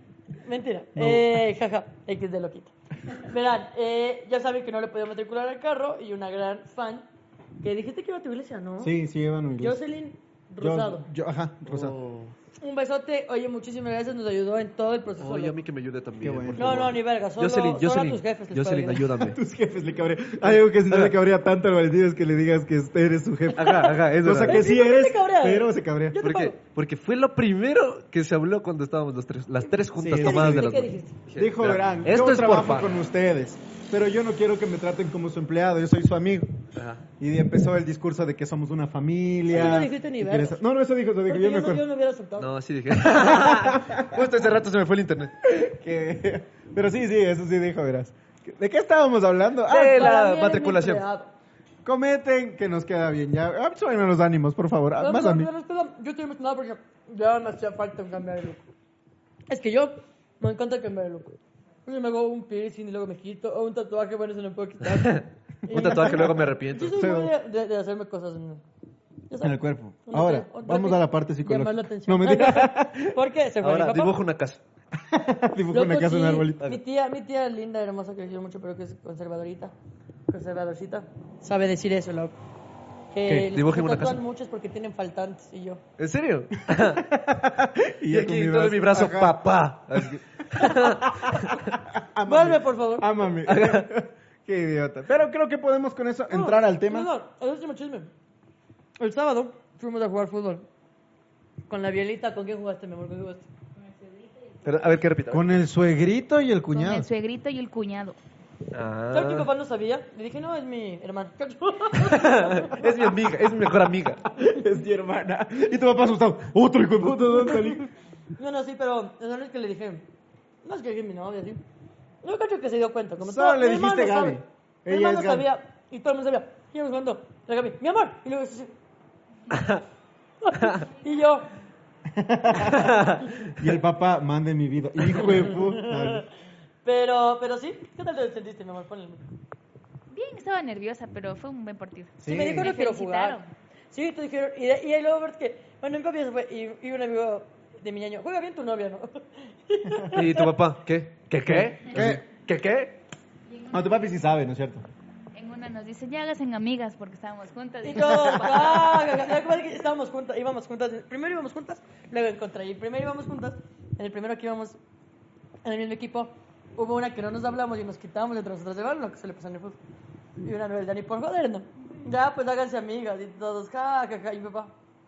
Mentira. Eh, jaja, X de loquito. Verán, eh, ya saben que no le podía matricular al carro y una gran fan que dijiste que iba a tu iglesia, ¿no? Sí, sí, Evan Miguel. Jocelyn Rosado. Yo, ajá, Rosado. Oh, Un besote. Oye, muchísimas gracias. Nos ayudó en todo el proceso. Oye, a mí que me ayude también. Qué bueno. por No, favor. no, ni verga. Solo, Jocelyn, solo Jocelyn, a tus jefes les Jocelyn, puedo ayudar. ayúdame. Tus jefes le cabrea. Hay algo que sí no le cabría tanto al Valentín es que le digas que eres su jefe. Ajá, ajá, es O sea verdad. que sí ¿Por qué te eres, cabrea? ¿eh? pero se cabrea. Yo te Porque, pago. porque fue lo primero que se habló cuando estábamos los tres, las tres juntas Sí, tomadas sí, de sí. las ¿Qué manos. dijiste? Dije, Dijo "Verán, Verán, esto yo es por trabajo pago". con ustedes, pero yo no quiero que me traten como su empleado, yo soy su amigo. Ajá. Y empezó el discurso de que somos una familia. Eso Ah, no dijiste ni y que les- vergas. No, no, eso dijo, eso dijo, Porque yo yo, me no, yo acuerdo. no hubiera aceptado. No, sí dije. Justo ese rato se me fue el internet. Que- Pero sí, sí, eso sí dijo, verás. ¿De qué estábamos hablando? Ah, Sí, la Para mí eres mi matriculación. empleado. cometen que nos queda bien ya. Ah, súbenme los ánimos, por favor. Ah, No, Más no, a mí. no, no, espera, Yo estoy emocionado porque ya me hacía falta un cambiar de look. Es que yo me encanta cambiar de look. Yo me hago un piercing y luego me quito. O un tatuaje, bueno, se me puede quitar. Un tatuaje, luego me Yo arrepiento. soy muy de, de- de hacerme cosas en, ya sabes, En el cuerpo. un Ahora, tatuaje, un vamos tatuaje, a la parte psicológica. Llamar la atención. No, mentira. Porque se fue mi Ahora papá. dibujo una casa. Dibujo una Loco, casa, un sí, arbolito. Mi tía, mi tía linda, hermosa, que quiero mucho, pero que es conservadorita, conservadorcita, sabe decir eso, loco. ¿Qué? Que los que Dibujen una tatúan casa. muchos porque tienen faltantes y yo. ¿En serio? Y Y yo aquí con mi todo brazo, mi brazo, ajá, papá. Así que- ámame. Vuelve, por favor. Ámame. Qué idiota. Pero creo que podemos con eso No, entrar al tema. No, no, el último chisme. El sábado fuimos a jugar fútbol. Con la Bielita, ¿con quién jugaste, mi amor? ¿Con quién jugaste? Pero, a ver, que repita. Con el suegrito y el cuñado. Con el suegrito y el cuñado. Ah. ¿Sabes que mi papá no sabía? Le dije, no, es mi hermano. es mi amiga, es mi mejor amiga. Es mi hermana. Y tu papá asustado. Otro hijo de puta, ¿dónde salí? No, no, sí, pero no es que le dije, no es que dije mi novia, sí. No cacho que se dio cuenta. Como Solo todo- le mi hermano dijiste sabe. Gaby. Mi Ella hermano es Gaby. sabía, y todo el mundo sabía. Y yo me cuento, la Gaby, mi amor. Y luego, sí, sí. y yo, Y el papá, mande mi vida. Hijo de puta. pero, pero sí, ¿qué tal te sentiste, mi amor? Ponle el micro. Bien, estaba nerviosa, pero fue un buen partido. Sí, me dijo, Me no quiero jugar. felicitaron. Sí, te dijeron, y, de- y ahí luego, que, bueno, en cambio se fue, y, y un amigo de mi año, juega bien tu novia, ¿no? ¿Y tu papá? ¿Qué? ¿Qué qué? ¿Qué? ¿Qué qué? No, tu papi sí sabe, ¿no es cierto? En una nos dice, ya hagas en amigas porque estábamos juntas. Y todos, ah, gaga, gaga, gaga, que estábamos juntas, íbamos juntas, primero íbamos juntas, luego en contra, y primero íbamos juntas, en el primero que íbamos en el mismo equipo, hubo una que no nos hablamos y nos quitábamos entre nosotros de balón, lo que se le pasa en el fútbol, y una no el Dani, por joder, no, ya, pues háganse amigas, y todos, ja, ja, ja, y mi papá,